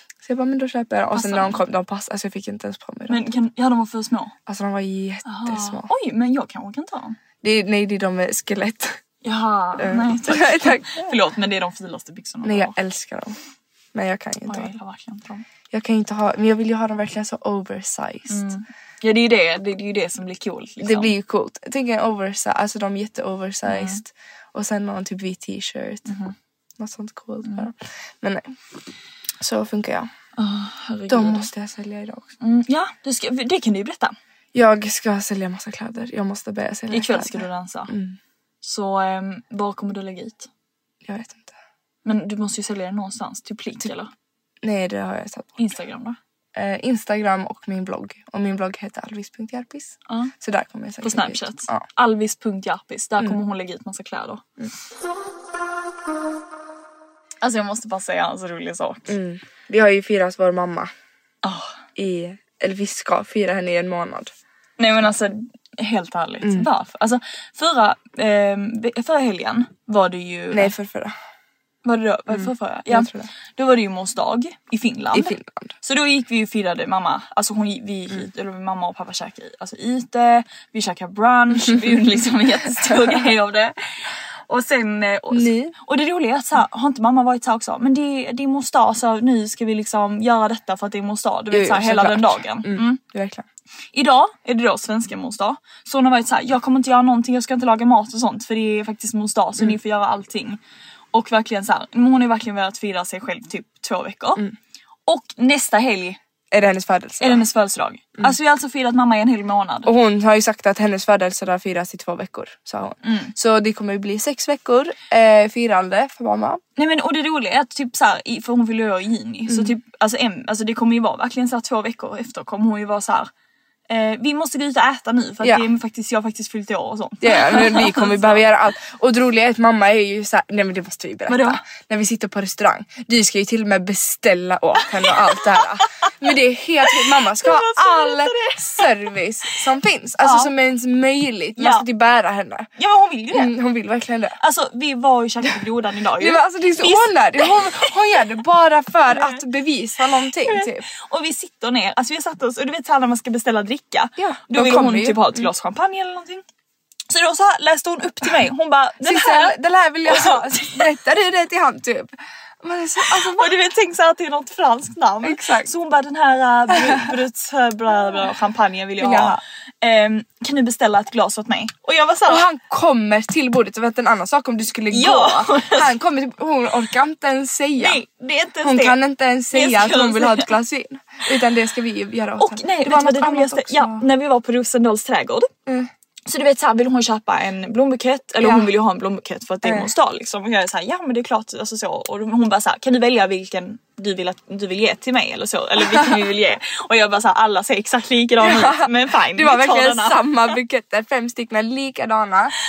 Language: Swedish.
Så jag bara, men då köper jag dem. Och sen när de kom, de passade. Alltså jag fick inte ens på mig dem. Men kan, ja de var för små. Alltså de var jättesmå. Ah, Oj, men jag kanske kan ta dem. Det är, nej, det är de med skelett. Jaha, nej tack. Eh, Nej, tack. Förlåt men det är de filaste byxorna. Nej, jag jag har. älskar dem. Men jag kan ju Oj, inte jag ha. gillar verkligen inte dem. Jag kan ju inte ha, men jag vill ju ha dem verkligen så oversized. Ja det är ju det, det, det, är ju det som blir coolt. Mm, Liksom. Det blir ju coolt. Tänk en oversized, alltså de är jätteoversized. Mm. Och sen någon typ vit t-shirt. Mm-hmm. Något sånt coolt Mm. bara. Men nej. Så funkar jag. Herregud. De måste jag sälja idag också. Mm, ja, du ska, det kan du ju berätta. Jag Mm. ska sälja massa kläder. Jag måste börja sälja Ikväll ska kläder. du dansa. Så um, var kommer du lägga ut? Jag vet inte. Men du måste ju sälja den någonstans. Typ Plink eller? Nej det har jag tagit bort. Instagram då? Eh, Instagram och min blogg. Och min blogg heter alvis.jarpis. Ja. Så där kommer jag säkert På lägga ut. Snapchat. Ja. Mm. Alvis.japis. Där kommer hon lägga ut massa kläder. Alltså jag måste bara säga en så rolig sak. Mm. Vi har ju firat vår mamma Ah. i, eller vi ska fira henne i en månad. Nej men alltså helt ärligt. Mm. Varför? Alltså förra, ehm, ve- förra helgen var det ju... Nej för förra. Var det då? Var det förra, förra? Ja. tror det. Då var det ju mors dag i Finland. I Finland. Mm. Så då gick vi ju och firade mamma, alltså hon, gick- vi gick hit, eller mamma och pappa käkade i- alltså ute, vi käkade brunch, vi gjorde liksom en jättestor grej av det. Och sen, eh, och, Ni? och det roliga är att så här, har inte mamma varit så här också, men det, är- det är mors dag så nu ska vi liksom göra detta för att det är mors dag. Du Jo, vet så här, jo, hela den såklart. dagen. Mm. Mm. Verkligen. Idag är det då svenska mors dag. Så hon har varit så här, jag kommer inte göra någonting, jag ska inte laga mat och sånt för det är faktiskt mors dag Mm. så ni får göra allting. Och verkligen så här, men hon har ju verkligen velat fira sig själv typ två veckor. Mm. Och nästa helg Är det hennes födelsedag? är det hennes födelsedag. Alltså vi har alltså firat mamma i en hel månad. Mm. Och hon har ju sagt att hennes födelsedag firas i två veckor sa hon. Mm. Så det kommer ju bli sex veckor eh, firande för mamma. Nej men och det roliga är att typ så här, i- för hon fyller ju år i juni Mm. så typ alltså, em, alltså det kommer ju vara verkligen så här två veckor efter kommer hon ju vara så här. Eh, vi måste gå ut och äta nu för att Ja. det är faktiskt, jag har faktiskt fyllt år och sånt. Ja, ja, men vi kommer behöva göra allt. Och det roliga är att mamma är ju såhär, nej men det måste vi berätta. Vadå? När vi sitter på restaurang, du ska ju till och med beställa åt henne och allt det här. Men det är helt mamma ska ha all service som finns. Alltså Ja. som ens möjligt. Man Ja. ska till bära henne. Ja men hon vill ju det. Mm, hon vill verkligen det. Alltså vi var ju och käkade grodan idag ju. Det, var, alltså, det är så Vi- onödigt. Hon, hon gör det bara för att bevisa någonting typ. Mm. Och vi sitter ner, alltså vi har satt oss och du vet såhär när man ska beställa dricka. Ja, då de vill kommer hon ju. Mm. typ ha ett glas champagne eller någonting. Så då så här, läste hon upp till mig, hon bara den här. Sissel, den här vill jag ha. Berättar du det till han typ? Man är så, alltså, Och du vet tänk såhär att det är något franskt namn. Exakt. Så hon bara den här uh, brut, bla, bla, champagnen vill jag Vill jag ha. Ehm, kan du beställa ett glas åt mig? Och jag var Och såhär, han kommer till bordet, och vet en annan sak om du skulle Ja. gå. Han kommer till, hon orkar inte ens säga. nej det är inte ens hon det. kan inte ens Det säga att ska hon de vill ha säga. ett glas vin. Utan det ska vi göra åt Och henne. nej, det var det något roligaste, annat också. Mm. ja, när vi var på Rosendals trädgård. Så du vet såhär, vill hon köpa en blombukett, eller Ja. hon vill ju ha en blombukett för att det är Mm. mors dag liksom. Och jag är såhär, ja men det är klart, alltså så. Och hon bara såhär, kan du välja vilken du vill att du vill ge till mig eller så? Eller vilken vi vill ge? Och jag bara såhär, alla ser exakt likadana ut, men fine. Det vi var tar verkligen den här. samma buketter, fem stycken likadana.